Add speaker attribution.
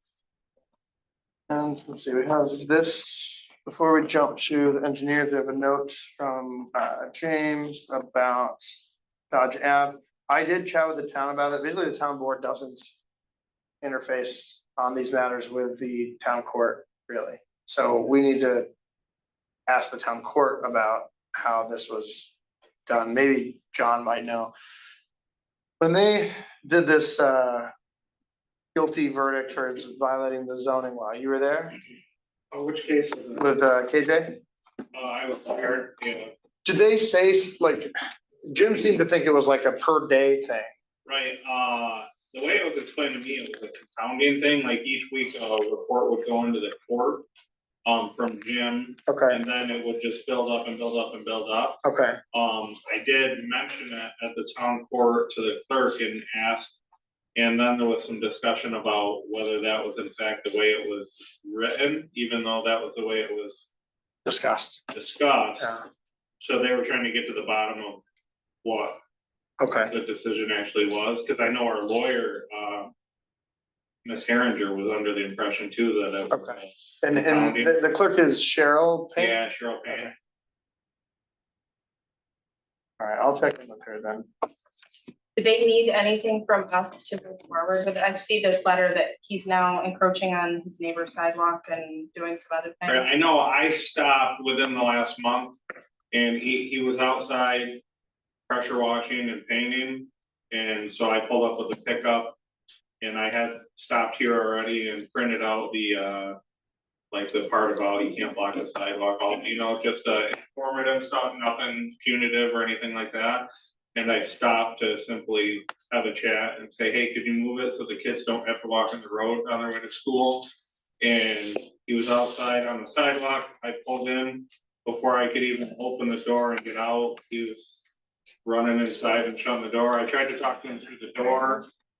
Speaker 1: And let's see, we have this, before we jump to the engineers, we have a note from, uh, James about Dodge Ave. I did chat with the town about it, basically the town board doesn't interface on these matters with the town court, really. So we need to ask the town court about how this was done, maybe John might know. When they did this, uh, guilty verdict for violating the zoning law, you were there
Speaker 2: Oh, which case is it?
Speaker 1: with uh, KJ?
Speaker 2: Uh, I was there, yeah,
Speaker 1: Did they say, like, Jim seemed to think it was like a per day thing,
Speaker 2: right, uh, the way it was explained to me, it was a confounding thing, like each week a report would go into the court. Um, from Jim,
Speaker 1: okay,
Speaker 2: and then it would just build up and build up and build up.
Speaker 1: okay,
Speaker 2: Um, I did mention that at the town court to the clerk and asked. And then there was some discussion about whether that was in fact the way it was written, even though that was the way it was
Speaker 1: discussed,
Speaker 2: discussed.
Speaker 1: yeah,
Speaker 2: So they were trying to get to the bottom of what
Speaker 1: okay,
Speaker 2: the decision actually was, because I know our lawyer, uh. Ms. Herringer was under the impression too that it was,
Speaker 1: Okay. and and the the clerk is Cheryl Payne?
Speaker 2: yeah, Cheryl Payne.
Speaker 1: All right, I'll check in with her then,
Speaker 3: do they need anything from us to move forward? But I see this letter that he's now encroaching on his neighbor's sidewalk and doing some other
Speaker 2: Right, I
Speaker 3: things.
Speaker 2: know I stopped within the last month and he, he was outside pressure washing and painting. And so I pulled up with the pickup and I had stopped here already and printed out the, uh, like the part about you can't block the sidewalk, all, you know, just uh, informative stuff, nothing punitive or anything like that. And I stopped to simply have a chat and say, hey, could you move it so the kids don't have to walk in the road on their way to school? And he was outside on the sidewalk, I pulled in, before I could even open the door and get out, he was running inside and shutting the door, I tried to talk to him through the door.